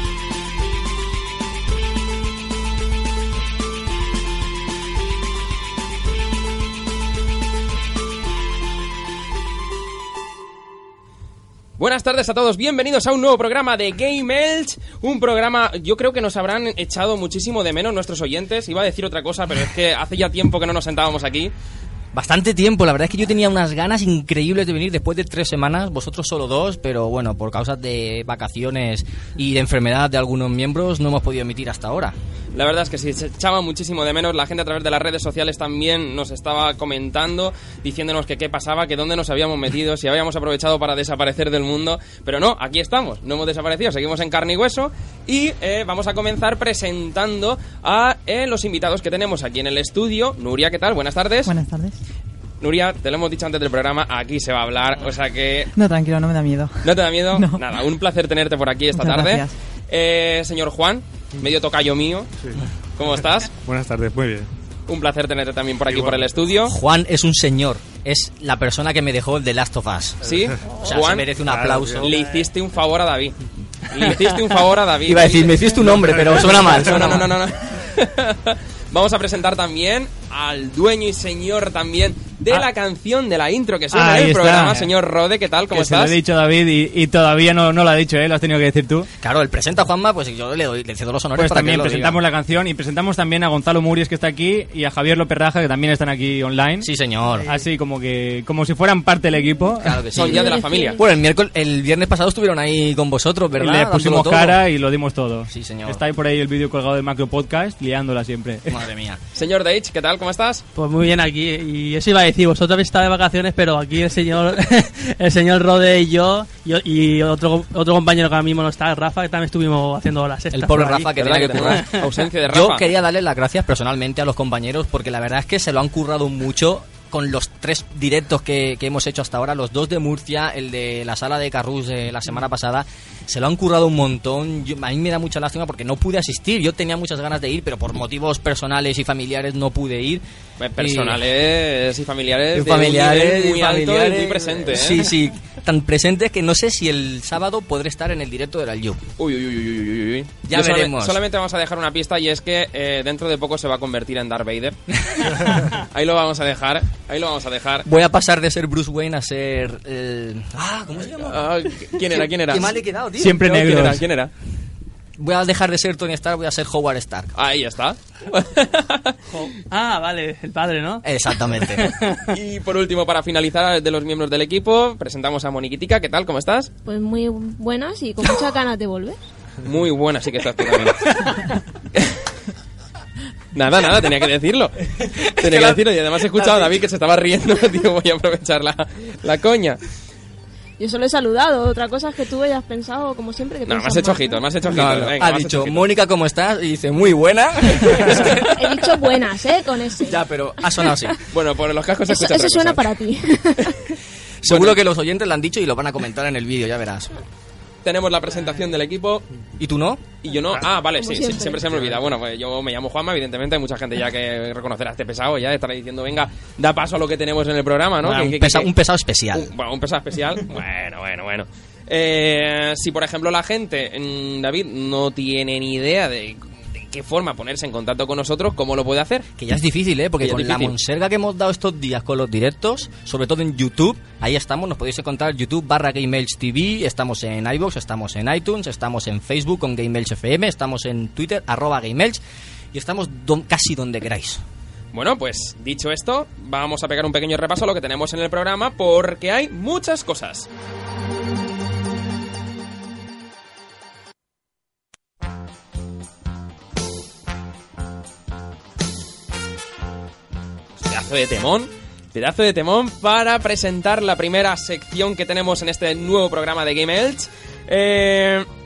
Buenas tardes a todos, bienvenidos a un nuevo programa de Game Elch, un programa, yo creo que nos habrán echado muchísimo de menos nuestros oyentes, iba a decir otra cosa, pero es que hace ya tiempo que no nos sentábamos aquí. Bastante tiempo, la verdad es que yo tenía unas ganas increíbles de venir después de tres semanas, vosotros solo dos, pero bueno, por causas de vacaciones y de enfermedad de algunos miembros no hemos podido emitir hasta ahora. La verdad es que sí, se echaba muchísimo de menos, la gente a través de las redes sociales también nos estaba comentando, diciéndonos que qué pasaba, que dónde nos habíamos metido, si habíamos aprovechado para desaparecer del mundo, pero no, aquí estamos, no hemos desaparecido, seguimos en carne y hueso y eh, vamos a comenzar presentando a eh, los invitados que tenemos aquí en el estudio. Nuria, ¿qué tal? Buenas tardes. Buenas tardes. Nuria, te lo hemos dicho antes del programa, aquí se va a hablar, o sea que... No, tranquilo, no me da miedo. ¿No te da miedo? No. Nada, un placer tenerte por aquí esta Muchas tarde. gracias. Eh, señor Juan, medio tocayo mío, ¿cómo estás? Buenas tardes, muy bien. Un placer tenerte también por aquí, por Igual. el estudio. Juan es un señor, es la persona que me dejó el de Last of Us. Sí, O sea, se Juan, merece un claro, aplauso. le hiciste un favor a David. Le hiciste un favor a David. Iba a decir, me hiciste un hombre, pero suena mal. No, no, no, suena mal. no, no. Vamos a presentar también al dueño y señor también de la canción de la intro que suena Ahí en el está. programa, señor Rode, ¿qué tal? ¿Cómo que Se estás? lo he dicho a David y, y todavía no, no lo ha dicho, ¿eh? Lo has tenido que decir tú. Claro, el presenta a Juanma, pues yo le, doy, le cedo los honores Pues para que él también lo diga. presentamos la canción y presentamos también a Gonzalo Muries que está aquí y a Javier Loperraja que también están aquí online. Sí, señor. Así como que como si fueran parte del equipo. Claro que sí. Son ya de la familia. Bueno, el miércoles, el viernes pasado estuvieron ahí con vosotros, ¿verdad? Le Dándolo pusimos todo. cara y lo dimos todo. Sí, señor. Está ahí por ahí el vídeo colgado del macro podcast, liándola siempre. Madre mía. Señor Deitch, ¿qué tal? ¿Cómo estás? Pues muy bien aquí, y eso iba a decir, vosotros habéis estado de vacaciones, pero aquí el señor el señor Rode y yo, y, y otro otro compañero que ahora mismo no está, Rafa, que también estuvimos haciendo las El pobre por ahí. Rafa que ¿Verdad tenía que que tenemos currar. ausencia de Yo Rafa? quería darle las gracias personalmente a los compañeros porque la verdad es que se lo han currado mucho con los tres directos que, que hemos hecho hasta ahora, los dos de Murcia, el de la sala de Carrús de la semana pasada, se lo han currado un montón. Yo- a mí me da mucha lástima porque no pude asistir, yo tenía muchas ganas de ir, pero por motivos personales y familiares no pude ir. Eh, Personales y familiares. Y de un nivel familiares, y muy alto y familiares. muy presente, ¿eh? Sí, sí, tan presentes que no sé si el sábado podré estar en el directo del Aljub. Uy, uy, uy, uy, uy, uy, uy. Ya Yo solamente- veremos. Solamente vamos a dejar una pista y es que eh, dentro de poco se va a convertir en Darth Vader. ahí lo vamos a dejar, ahí lo vamos a dejar. Voy a pasar de ser Bruce Wayne a ser... el- Ah, ¿cómo se llama? Ah, ¿Quién era? ¿Quién era? Qué mal he quedado, tío. Siempre No, negros. ¿Quién era? ¿Quién era? Voy a dejar de ser Tony Stark, voy a ser Howard Stark. Ahí está. Ah, vale, el padre, ¿no? Exactamente. Eh. y por último, para finalizar, de los miembros del equipo, presentamos a Moniquitica. ¿Qué tal? ¿Cómo estás? Pues muy buenas y con muchas ganas de volver. Muy buena, sí que estás tú también. Nada, nada, tenía que decirlo. Tenía que decirlo y además he escuchado a David que se estaba riendo, digo, voy a aprovechar la, la coña. Yo solo he saludado, otra cosa es que tú hayas pensado, como siempre, que No, me piensas has hecho mal. ojitos, me has hecho No, ojitos. no. venga, ha me has hecho dicho, ojitos. Mónica, ¿cómo estás? Y dice, muy buena. He dicho buenas, ¿eh? Con ese. ya, pero ha sonado así. Bueno, por los cascos se eso pues escucha eso otra suena cosa. para ti. Seguro que los oyentes lo han dicho y lo van a comentar en el vídeo, ya verás. Tenemos la presentación del equipo ¿Y tú no? y yo no. Ah, vale, Como sí, sí, siempre. siempre. se me olvida. Bueno, pues yo me llamo Juanma, evidentemente. Hay mucha gente ya que reconocerá este pesado, ya estará diciendo, venga, da paso a lo que tenemos en el programa, ¿no? Bueno, Que- un, que- pesa- que- un pesado especial. Un, bueno, un pesado especial. bueno, bueno, bueno. Eh, si, por ejemplo, la gente, mm, David, no tiene ni idea de, de qué forma ponerse en contacto con nosotros, ¿cómo lo puede hacer? Que ya es difícil, ¿eh? Porque Que ya con es la difícil. monserga que hemos dado estos días con los directos, sobre todo en YouTube, ahí estamos, nos podéis encontrar YouTube barra GameMailsTV, TV, estamos en iBox, estamos en iTunes, estamos en Facebook con GameMailsFM, FM, estamos en Twitter, arroba GameMails, y estamos don- casi donde queráis. Bueno, pues dicho esto, vamos a pegar un pequeño repaso a lo que tenemos en el programa porque hay muchas cosas. Pedazo de temón. Pedazo de temón para presentar la primera sección que tenemos en este nuevo programa de Game Elch. Eh,